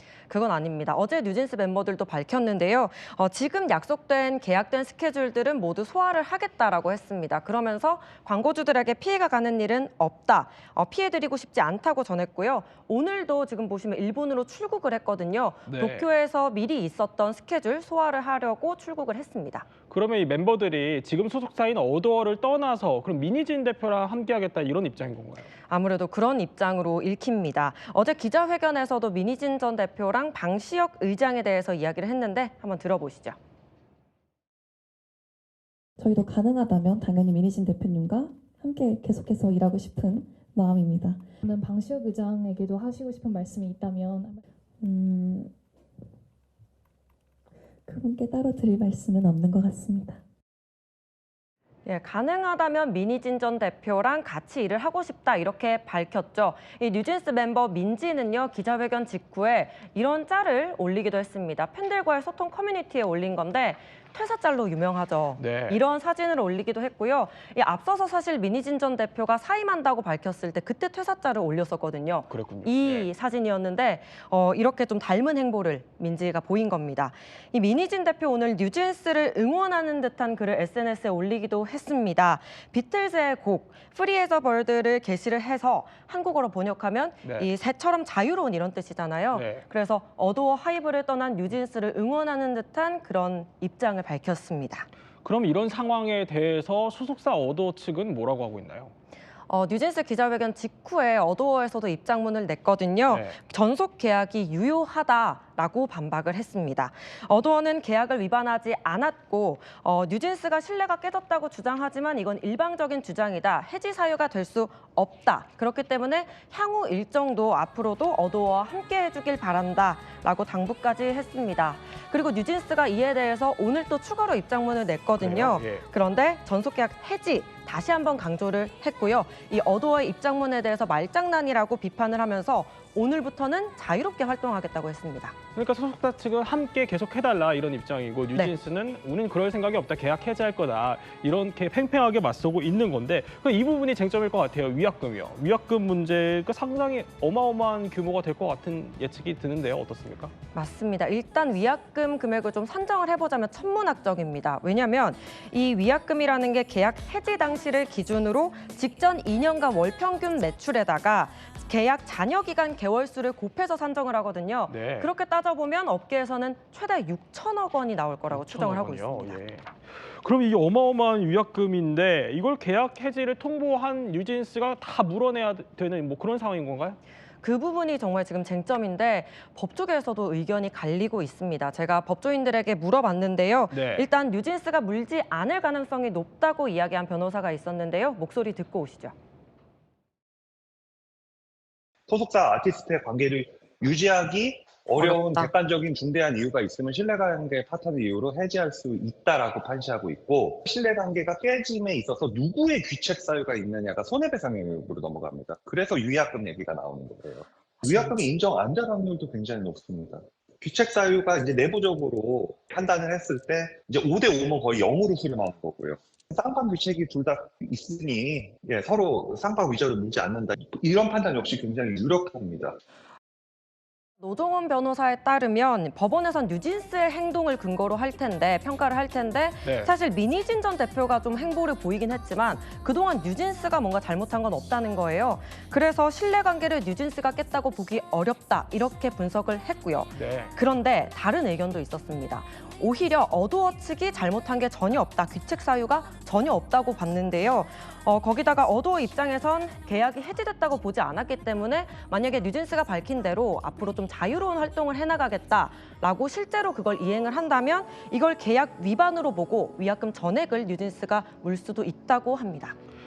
그건 아닙니다. 어제 뉴진스 멤버들도 밝혔는데요. 어, 지금 약속된 계약된 스케줄들은 모두 소화를 하겠다라고 했습니다. 그러면서 광고주들에게 피해가 가는 일은 없 다. 어, 피해드리고 싶지 않다고 전했고요. 오늘도 지금 보시면 일본으로 출국을 했거든요. 네. 도쿄에서 미리 있었던 스케줄 소화를 하려고 출국을 했습니다. 그러면 이 멤버들이 지금 소속사인 어도어를 떠나서 그럼 미니진 대표랑 함께하겠다 이런 입장인 건가요? 아무래도 그런 입장으로 읽힙니다. 어제 기자회견에서도 민희진 전 대표랑 방시혁 의장에 대해서 이야기를 했는데 한번 들어보시죠. 저희도 가능하다면 당연히 미니진 대표님과 함께 계속해서 일하고 싶은 마음입니다. 저는 방시혁 의장에게도 하시고 싶은 말씀이 있다면 음, 그분께 따로 드릴 말씀은 없는 것 같습니다. 예, 가능하다면 미니진 전 대표랑 같이 일을 하고 싶다 이렇게 밝혔죠. 이 뉴진스 멤버 민지는요 기자회견 직후에 이런 짤을 올리기도 했습니다. 팬들과의 소통 커뮤니티에 올린 건데 퇴사 짤로 유명하죠. 네. 이런 사진을 올리기도 했고요. 이 앞서서 사실 미니진 전 대표가 사임한다고 밝혔을 때 그때 퇴사 짤을 올렸었거든요. 그렇군요. 이 네. 사진이었는데 어, 이렇게 좀 닮은 행보를 민지가 보인 겁니다. 이 미니진 대표 오늘 뉴진스를 응원하는 듯한 글을 SNS에 올리기도 했 습니다. 비틀즈의 곡 프리 에서 벌드를 게시를 해서 한국어로 번역하면 네. 이 새처럼 자유로운 이런 뜻이잖아요. 네. 그래서 어도어 하이브를 떠난 뉴진스를 응원하는 듯한 그런 입장을 밝혔습니다. 그럼 이런 상황에 대해서 소속사 어도어 측은 뭐라고 하고 있나요? 어, 뉴진스 기자회견 직후에 어도어에서도 입장문을 냈거든요. 네. 전속 계약이 유효하다 라고 반박을 했습니다. 어도어는 계약을 위반하지 않았고 어, 뉴진스가 신뢰가 깨졌다고 주장하지만 이건 일방적인 주장이다. 해지 사유가 될 수 없다. 그렇기 때문에 향후 일정도 앞으로도 어도어와 함께 해주길 바란다 라고 당부까지 했습니다. 그리고 뉴진스가 이에 대해서 오늘 또 추가로 입장문을 냈거든요. 예. 그런데 전속계약 해지 다시 한번 강조를 했고요. 이 어도어의 입장문에 대해서 말장난이라고 비판을 하면서 오늘부터는 자유롭게 활동하겠다고 했습니다. 그러니까 소속사 측은 함께 계속 해달라 이런 입장이고 네. 뉴진스는 우리는 그럴 생각이 없다 계약 해지할 거다 이렇게 팽팽하게 맞서고 있는 건데 그이 부분이 쟁점일 것 같아요 위약금이요 위약금 문제가 상당히 어마어마한 규모가 될 것 같은 예측이 드는데요 어떻습니까? 맞습니다. 일단 위약금 금액을 좀 산정을 해보자면 천문학적입니다. 왜냐하면 이 위약금이라는 게 계약 해지 당시 당시를 기준으로 직전 2년간 월 평균 매출에다가 계약 잔여 기간 개월 수를 곱해서 산정을 하거든요. 네. 그렇게 따져보면 업계에서는 최대 6천억 원이 나올 거라고 추정을 하고 6천억 원이요? 있습니다. 예. 그럼 이게 어마어마한 위약금인데 이걸 계약 해지를 통보한 뉴진스가 다 물어내야 되는 뭐 그런 상황인 건가요? 그 부분이 정말 지금 쟁점인데 법조계에서도 의견이 갈리고 있습니다. 제가 법조인들에게 물어봤는데요. 네. 일단 뉴진스가 물지 않을 가능성이 높다고 이야기한 변호사가 있었는데요. 목소리 듣고 오시죠. 소속사 아티스트의 관계를 유지하기 어려운 어렵다. 객관적인 중대한 이유가 있으면 신뢰관계 파탄의 이유로 해지할 수 있다라고 판시하고 있고 신뢰관계가 깨짐에 있어서 누구의 귀책 사유가 있느냐가 손해배상 영역으로 넘어갑니다. 그래서 유의약금 얘기가 나오는 거예요. 유의약금이 인정 안 될 확률도 굉장히 높습니다. 귀책 사유가 이제 내부적으로 판단을 했을 때 이제 5대 5면 거의 0으로 수렴하는 거고요. 쌍방 귀책이 둘 다 있으니 예, 서로 쌍방 위자료 물지 않는다. 이런 판단 역시 굉장히 유력합니다. 노정원 변호사에 따르면 법원에선 뉴진스의 행동을 근거로 할 텐데 평가를 할 텐데 네. 사실 민희진 전 대표가 좀 행보를 보이긴 했지만 그동안 뉴진스가 뭔가 잘못한 건 없다는 거예요. 그래서 신뢰관계를 뉴진스가 깼다고 보기 어렵다 이렇게 분석을 했고요. 네. 그런데 다른 의견도 있었습니다. 오히려 어도어 측이 잘못한 게 전혀 없다. 귀책 사유가 전혀 없다고 봤는데요. 어, 거기다가 어도어 입장에선 계약이 해지됐다고 보지 않았기 때문에 만약에 뉴진스가 밝힌 대로 앞으로 좀 자유로운 활동을 해나가겠다라고 실제로 그걸 이행을 한다면 이걸 계약 위반으로 보고 위약금 전액을 뉴진스가 물 수도 있다고 합니다.